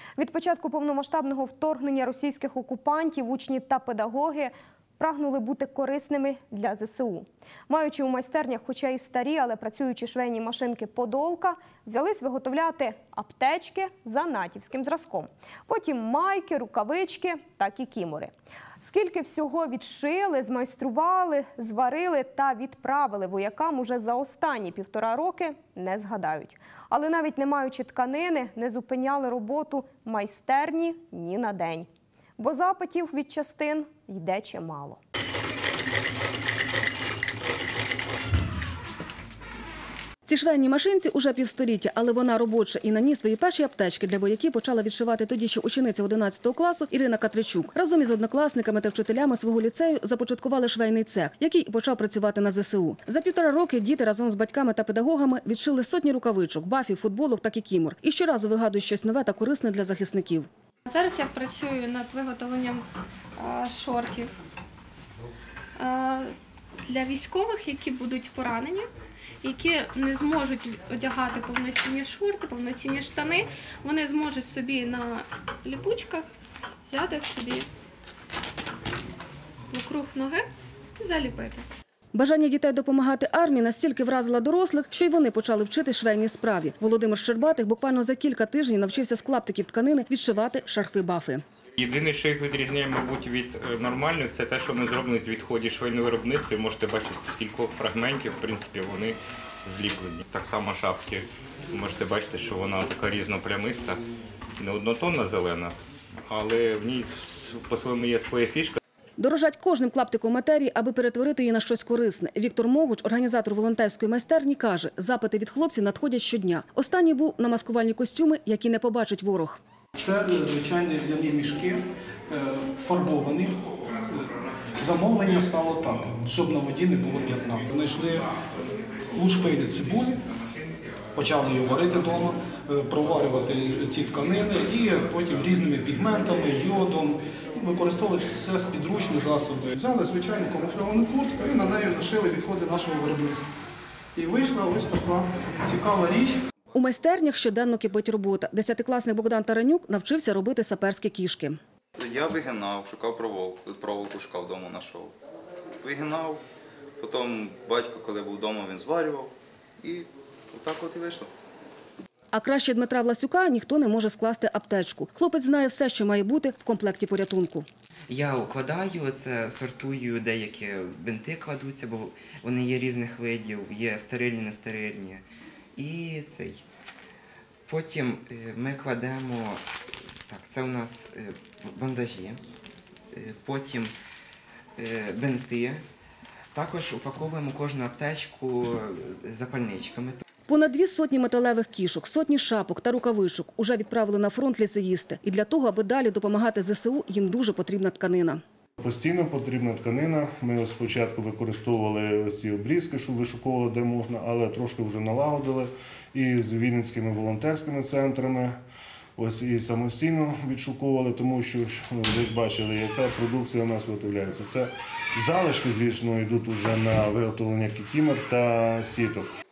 Від початку повномасштабного вторгнення російських окупантів учні та педагоги прагнули бути корисними для ЗСУ. Маючи у майстернях, хоча й старі, але працюючі швейні машинки Подолка, взялись виготовляти аптечки за натівським зразком. Потім майки, рукавички та кікімори. Скільки всього відшили, змайстрували, зварили та відправили воякам уже за останні півтора роки, не згадають. Але навіть не маючи тканини, не зупиняли роботу майстерні ні на день. Бо запитів від частин йде чимало. Ці швейні машинці уже півстоліття, але вона робоча і на ній свої перші аптечки для вояків почала відшивати тоді, що учениця 11 класу Ірина Катричук. Разом із однокласниками та вчителями свого ліцею започаткували швейний цех, який і почав працювати на ЗСУ. За півтора роки діти разом з батьками та педагогами відшили сотні рукавичок, бафів, футболок та кікімор. І щоразу вигадують щось нове та корисне для захисників. Зараз я працюю над виготовленням е, шортів е, для військових, які будуть поранені, які не зможуть одягати повноцінні шорти, повноцінні штани. Вони зможуть собі на ліпучках взяти собі вокруг ноги і заліпити. Бажання дітей допомагати армії настільки вразило дорослих, що й вони почали вчити швейній справі. Володимир Щербатих буквально за кілька тижнів навчився з клаптиків тканини відшивати шарфи-бафи. Єдине, що їх відрізняє, мабуть, від е, нормальних, це те, що вони зроблені з відходів швейного виробництва. Можете бачити, з кількох фрагментів, в принципі, вони зліплені. Так само шапки. Можете бачити, що вона така різноплямиста, не однотонна зелена, але в ній по-своєму є своя фішка. Дорожать кожним клаптиком матерії, аби перетворити її на щось корисне. Віктор Могуч, організатор волонтерської майстерні, каже, запити від хлопців надходять щодня. Останній був на маскувальні костюми, які не побачить ворог. Це звичайні ляні мішки, е, фарбовані. Замовлення стало так, щоб на воді не було п'ятна. Знайшли у шпилі цибулі, почали її варити вдома, проварювати ці тканини і потім різними пігментами, йодом. Використовували все з підручні засоби. Взяли звичайну камуфльовану куртку і на неї нашили відходи нашого виробництва. І вийшла ось така цікава річ. У майстернях щоденно кипить робота. Десятикласний Богдан Таранюк навчився робити саперські кішки. Я вигинав, шукав проволоку, проволоку шукав вдома, знайшов. Вигинав, потім батько, коли був вдома, він зварював. І отак от і вийшло. А краще Дмитра Власюка ніхто не може скласти аптечку. Хлопець знає все, що має бути в комплекті порятунку. Я укладаю це, сортую, деякі бинти кладуться, бо вони є різних видів, є стерильні, нестерильні. І цей. Потім е, ми кладемо, так, це у нас е, бандажі, е, потім бинти. Також упаковуємо кожну аптечку запальничками. Понад дві сотні металевих кішок, сотні шапок та рукавичок уже відправили на фронт ліцеїсти. І для того, аби далі допомагати ЗСУ, їм дуже потрібна тканина. Постійно потрібна тканина. Ми спочатку використовували ці обрізки, щоб вишуковували де можна, але трошки вже налагодили і з вінницькими волонтерськими центрами. Ось і самостійно відшуковували, тому що ну, ви ж бачили, яка продукція у нас виготовляється. Це залишки, звісно, йдуть уже на виготовлення кікімер та сіток.